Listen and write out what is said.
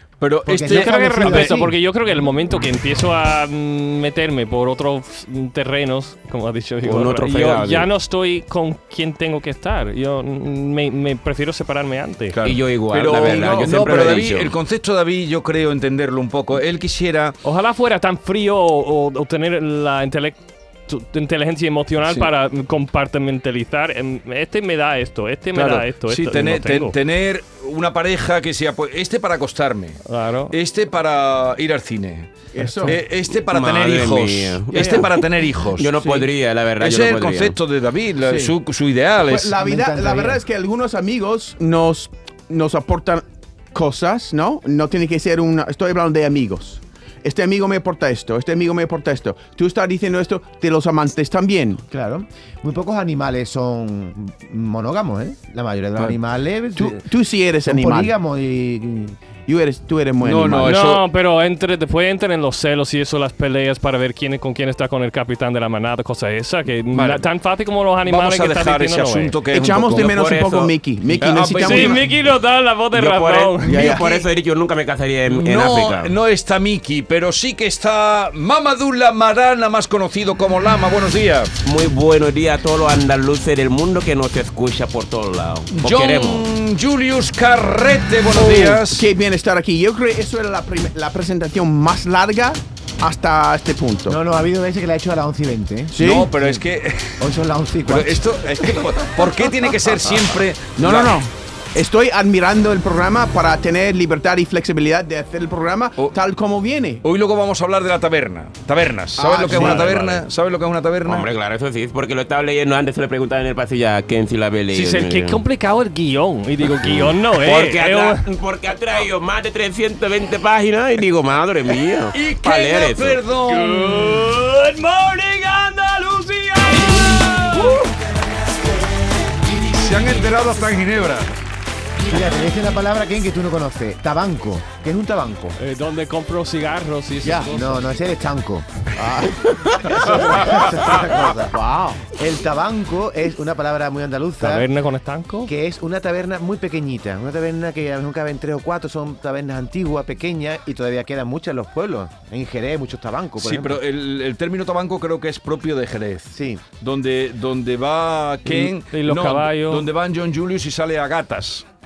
Pero Porque este no Yo creo que Déjame decirlo respeto, así. porque yo creo que el momento que empiezo a mm, meterme por otros mm, terrenos, como ha dicho Igor, otro yo fregado, ya sí. no estoy con quien tengo que estar. Yo mm, me, me prefiero separarme antes. Claro. Y yo igual, Pero, la verdad, no, yo no, siempre pero lo he David, dicho. el concepto de David yo creo entenderlo un poco. Él quisiera Ojalá fuera tan frío o, o- o tener la intele- tu- tu inteligencia emocional Sí. para mm, compartimentalizar. em, Este me da esto, este me claro, da esto. sí, esto, y tener, no te- tengo. tener una pareja que sea pues, este para acostarme, Claro. este para ir al cine, Eso. eh, este para Madre tener hijos, mía. este para tener hijos. Yo no podría, la verdad, Ese yo es no el podría. concepto de David, la- Sí. su, su ideal Pues es la, me vida, la encantaría. verdad es que algunos amigos nos, nos aportan cosas, ¿no? No tiene que ser una. Estoy hablando de amigos. Este amigo me aporta esto, este amigo me aporta esto. Tú estás diciendo esto de los amantes también. Claro. Muy pocos animales son monógamos, ¿eh? La mayoría de los Claro. animales. Tú, eh, tú sí eres son animal. polígamos y. Tú eres, tú eres muy No, animal. no, No, eso- pero entre, después entran en los celos y eso, las peleas para ver quién con quién está con el capitán de la manada, cosas esa, que Vale. na- tan fácil como los vamos animales a que están dejar ese diciendo no es. asunto que es un Echamos poco- de menos por un poco eso- Mickey. Mickey, Ah, necesitamos. pues Sí, una- Mickey nos da la voz de Yo por, razón. el- Ya, yo ya. por eso he dicho, nunca me casaría en, en no, África. no está Miki, pero sí que está Mamadula Marana, más conocido como Lama. Buenos días. Muy buenos días a todos los andaluces del mundo que nos escucha por todos lados. Os queremos. John Julius Carrete, buenos días. Oh, Qué bien estar aquí. Yo creo que eso era la, prim- la presentación más larga hasta este punto. No, no, ha habido veces que la he hecho a las 11 y 20. ¿eh? ¿Sí? No, pero es que. Hoy son las 11 y Pero 4. esto. Es que, ¿por, por qué tiene que ser siempre.? no, no, la- no. Estoy admirando el programa para tener libertad y flexibilidad de hacer el programa Oh. tal como viene. Hoy luego vamos a hablar de la taberna. Tabernas. ¿Sabes Ah, lo que es sí. una Vale, taberna? ¿Sabes lo que es una taberna? Hombre, claro, eso sí, porque lo estaba leyendo antes, se le preguntaba en el pasillo a Ken si la había Sí, leído. sé, qué complicado el guión. Y digo, guión no es. Eh, porque, ha es tra- oh". un- porque ha traído más de 320 páginas y digo, madre mía. Y que pa' leer no, eso. perdón. Good morning, Andalucía. Uh. Se han enterado hasta en Ginebra. Mira, te dice una palabra Ken, que tú no conoces. Tabanco. ¿Qué es un tabanco? Eh, donde compro cigarros y esas Ya, cosas. No, no, ese es el estanco. wow. El tabanco es una palabra muy andaluza. Taberna con estanco. que es una taberna muy pequeñita, una taberna que a lo mejor caben tres o cuatro, son tabernas antiguas, pequeñas y todavía quedan muchas en los pueblos. En Jerez, muchos tabancos, por Sí, ejemplo. pero el, el término tabanco creo que es propio de Jerez. Sí. Donde, donde va Ken. Y- y los caballos. Donde van John Julius y sale a gatas.